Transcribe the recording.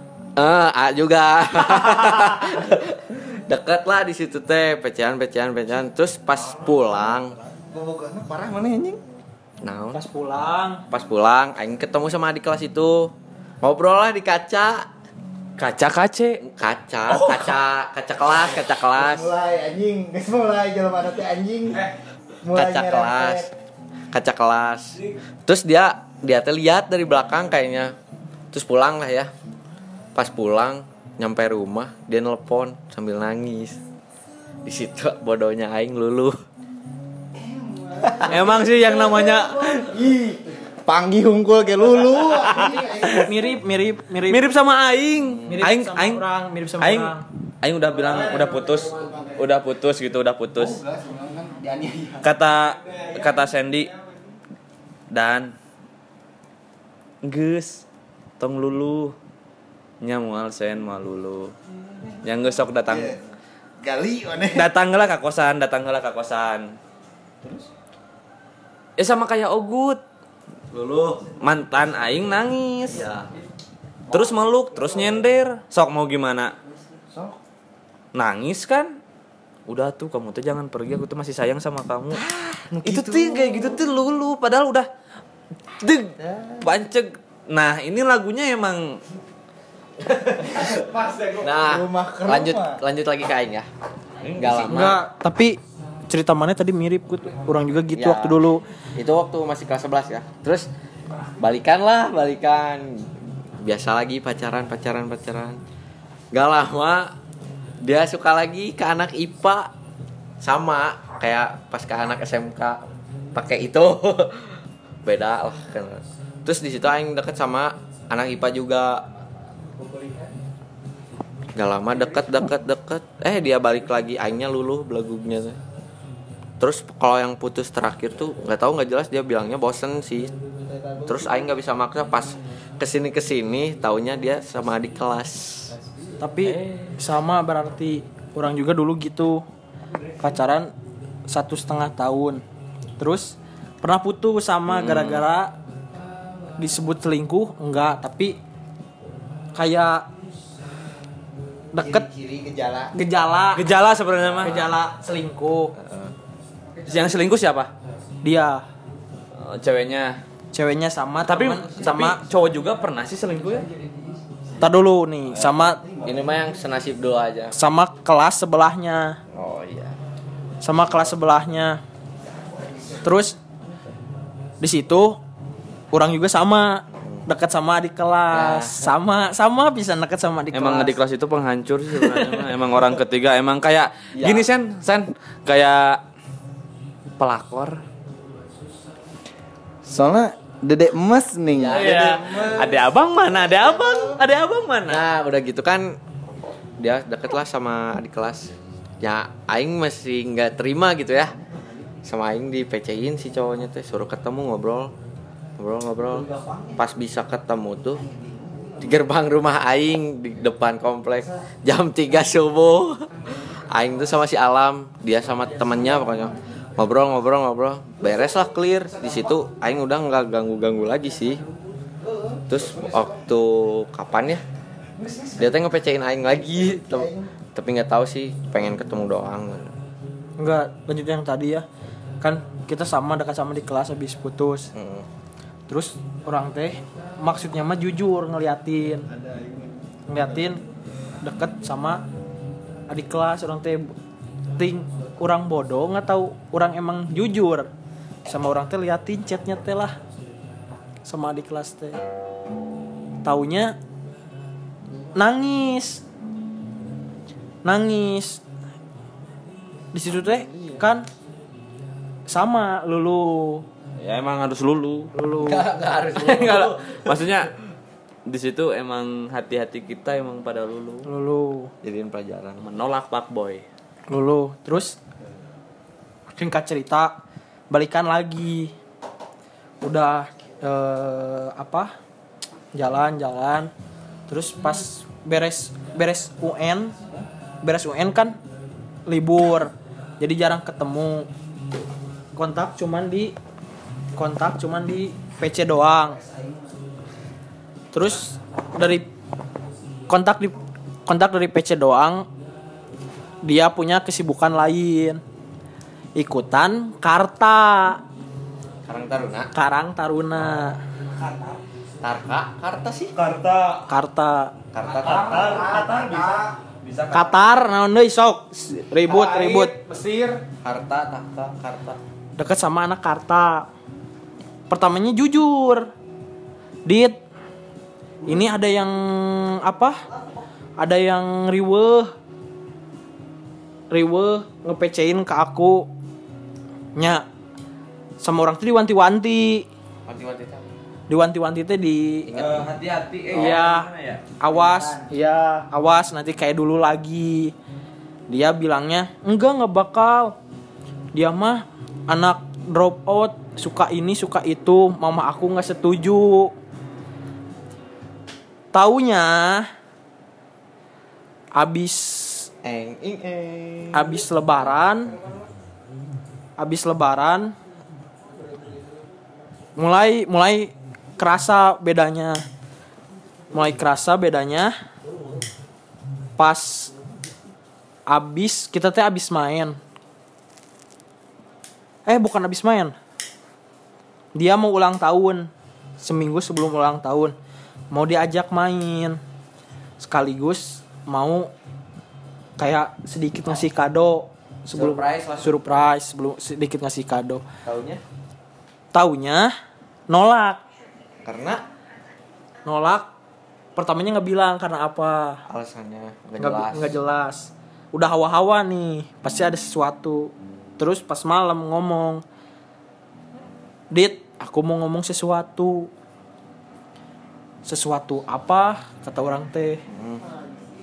eh A juga. deket lah di situ teh, pecahan pecahan pecahan. Terus pas pulang, Parah mana anjing? nah pas pulang pas pulang, aing ketemu sama adik kelas itu. Ngobrol lah di kaca, Kaca-kace. kaca, Oh. kaca, kaca kelas, kaca kelas. Mulai anjing, guys mulai jalan mana teh anjing. kaca nyerempet. kelas kaca kelas terus dia dia teh lihat dari belakang kayaknya terus pulang lah ya pas pulang nyampe rumah dia nelpon sambil nangis di situ bodohnya aing lulu Emang sih yang namanya Ih, panggi hungkul ke lulu. mirip mirip mirip mirip sama aing. Mirip aing sama aing orang, mirip sama aing orang. aing udah bilang udah putus. Udah putus gitu, udah putus. Kata kata Sandy dan geus tong lulu nya moal sen moal lulu yang geus sok datang Gali one. datang heula ka kosan datang heula ka kosan terus eh sama kayak ogut lulu mantan aing nangis terus meluk terus nyender sok mau gimana nangis kan udah tuh kamu tuh jangan pergi aku tuh masih sayang sama kamu itu tuh yang kayak gitu tuh lulu padahal udah deg panceg nah ini lagunya emang Nah, Rumah ke lanjut rumah. lanjut lagi ke aing ya. Enggak lama. Enggak, tapi cerita mana tadi mirip gitu. Orang juga gitu Ya. waktu dulu. Itu waktu masih kelas 11 ya. Terus balikan lah, balikan. Biasa lagi pacaran, pacaran, pacaran. Enggak lama dia suka lagi ke anak IPA sama kayak pas ke anak SMK pakai itu beda lah kan terus di situ aing deket sama anak IPA juga Gak lama deket deket deket Eh dia balik lagi Aingnya luluh belagugnya tuh. Terus kalau yang putus terakhir tuh nggak tahu nggak jelas dia bilangnya bosen sih Terus Aing nggak bisa maksa pas kesini kesini taunya dia sama adik kelas Tapi sama berarti orang juga dulu gitu. Pacaran satu setengah tahun. Terus pernah putus sama gara-gara disebut selingkuh enggak tapi kayak deket Ciri gejala. gejala gejala sebenarnya mah Eh, gejala selingkuh yang selingkuh siapa dia Eh, ceweknya ceweknya sama tapi temen sama sama cowok juga pernah sih selingkuh ya tar dulu nih sama Ini mah yang senasib dulu aja sama kelas sebelahnya Oh iya sama kelas sebelahnya. Terus di situ orang juga sama dekat sama adik kelas, sama sama bisa dekat sama adik Ya. Emang kelas. adik kelas itu penghancur sih sebenarnya. mah. emang orang ketiga emang kayak gini Sen, Sen kayak pelakor. Soalnya dedek emas nih. Ya. Iya. Ada abang mana? Ada abang? Ada abang mana? Nah udah gitu kan dia deket lah sama adik kelas Ya Aing masih nggak terima gitu ya Sama Aing di in si cowoknya tuh Suruh ketemu ngobrol Ngobrol-ngobrol Pas bisa ketemu tuh Di gerbang rumah Aing Di depan komplek Jam 3 subuh Aing tuh sama si Alam Dia sama temennya pokoknya Ngobrol-ngobrol-ngobrol Beres lah clear di situ Aing udah nggak ganggu-ganggu lagi sih Terus waktu kapan ya? Dia teh ngepecein aing lagi. Tem- Tapi nggak tahu sih, pengen ketemu doang. Enggak, lanjut yang tadi ya. Kan kita sama dekat sama adik kelas habis putus. Mm. Terus orang teh maksudnya mah jujur ngeliatin. Ngeliatin deket sama adik kelas orang teh ting orang bodoh nggak tahu orang emang jujur sama orang teh liatin chatnya teh lah sama adik kelas teh taunya nangis nangis di situ teh kan sama lulu Ya emang harus lulu. lulu Enggak lah. Maksudnya di situ emang hati-hati kita emang pada lulu. lulu Jadiin pelajaran. Menolak Pak Boy. lulu terus singkat cerita balikan lagi udah eh, apa jalan-jalan terus pas beres beres UN beres UN kan libur jadi jarang ketemu kontak cuman di kontak cuman di PC doang terus dari kontak di kontak dari PC doang dia punya kesibukan lain ikutan Karta Karang Taruna. Karang Taruna Tarka, Karta sih. Karta Karta, Karta. Qatar naon deui sok ribut ribut Harta, Tahta, Karta. dekat sama anak Karta pertamanya jujur dit ini ada yang apa ada yang riweh riweh ngepecein ke aku nya sama orang tuh diwanti-wanti Wanti-wanti teh. diwanti-wanti teh di Eh, hati-hati Iya. ya? ya? Awas, iya, awas nanti kayak dulu lagi. Dia bilangnya, "Enggak, nggak bakal." Dia mah anak drop out, suka ini, suka itu, mama aku nggak setuju. Taunya abis Eng ing eng. abis lebaran abis lebaran mulai mulai kerasa bedanya mulai kerasa bedanya pas abis kita teh abis main eh bukan abis main dia mau ulang tahun seminggu sebelum ulang tahun mau diajak main sekaligus mau kayak sedikit ngasih kado sebelum Surprise lah. surprise sebelum sedikit ngasih kado Taunya taunya nolak karena nolak pertamanya nggak bilang karena apa alasannya nggak nggak jelas. nggak jelas udah hawa-hawa nih pasti ada sesuatu terus pas malam ngomong dit aku mau ngomong sesuatu sesuatu apa kata orang teh